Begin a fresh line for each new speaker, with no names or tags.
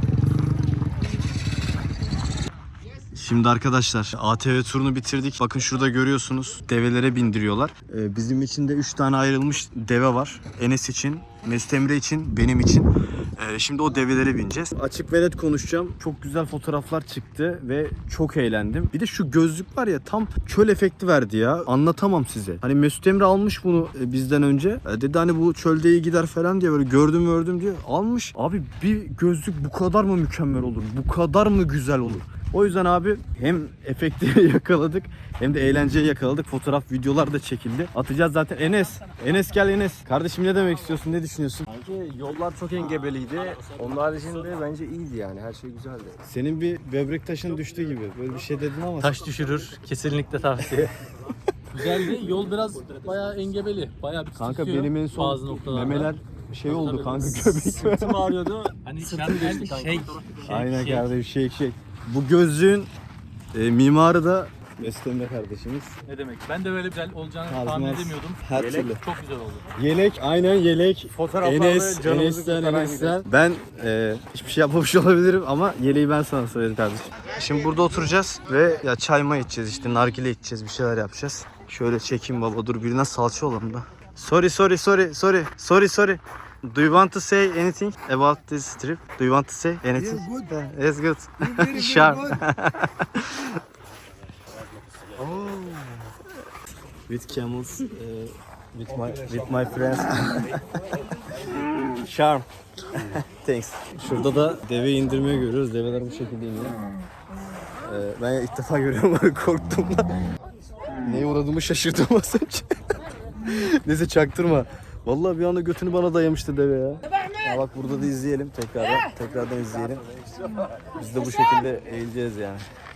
Şimdi arkadaşlar ATV turunu bitirdik. Bakın şurada görüyorsunuz develere bindiriyorlar. Ee, bizim için de 3 tane ayrılmış deve var. Enes için, Mesut Emre için, benim için. Ee, şimdi o develere bineceğiz. Açık ve net konuşacağım. Çok güzel fotoğraflar çıktı ve çok eğlendim. Bir de şu gözlük var ya tam çöl efekti verdi ya. Anlatamam size. Hani Mesut Emre almış bunu e, bizden önce. E, Dedi hani bu çölde iyi gider falan diye böyle gördüm gördüm diye almış. Abi bir gözlük bu kadar mı mükemmel olur? Bu kadar mı güzel olur? O yüzden abi hem efekti yakaladık hem de eğlenceyi yakaladık. Fotoğraf, videolar da çekildi. Atacağız zaten. Enes, Enes gel Enes. Kardeşim ne demek istiyorsun? Ne düşünüyorsun?
Yollar çok engebeliydi. Onun haricinde bence iyiydi yani. Her şey güzeldi.
Senin bir böbrek taşın düştü gibi. Böyle bir şey dedin ama.
Taş düşürür. Kesinlikle tavsiye.
Güzeldi. Yol biraz bayağı engebeli. Bayağı bir
Kanka
tutuyor
benim en son
bazı noktalarda.
memeler şey oldu kanka göbek.
Sırtım ağrıyordu. Hani kendin şey,
Aynen kardeşim şey şey. Bu gözlüğün e, mimarı da Mesut Emre kardeşimiz.
Ne demek? Ben de böyle güzel olacağını
Tarzı
tahmin edemiyordum.
Her
Yelek
türlü.
çok güzel oldu.
Yelek aynen yelek.
Fotoğraflarda
Enes,
canımızı
Enes'ten,
kurtaran
Enes'ten. Ben e, hiçbir şey yapmamış olabilirim ama yeleği ben sana söyledim kardeşim. Şimdi burada oturacağız ve ya çay mı içeceğiz işte nargile içeceğiz bir şeyler yapacağız. Şöyle çekeyim baba dur birine salça olalım da. Sorry sorry sorry sorry sorry sorry. Do you want to say anything about this trip? Do you want to say anything?
good.
It's good.
Very, very
Sharp.
good.
with camels, uh, with my with my friends. Charm. Thanks. Şurada da deve indirme görüyoruz. Develer bu şekilde iniyor. Ee, ben ilk defa görüyorum korktum da. Neye uğradığımı şaşırdım az önce. Neyse çaktırma. Vallahi bir anda götünü bana dayamıştı deve ya. ya bak burada da izleyelim tekrardan. Tekrardan izleyelim. Biz de bu şekilde eğileceğiz yani.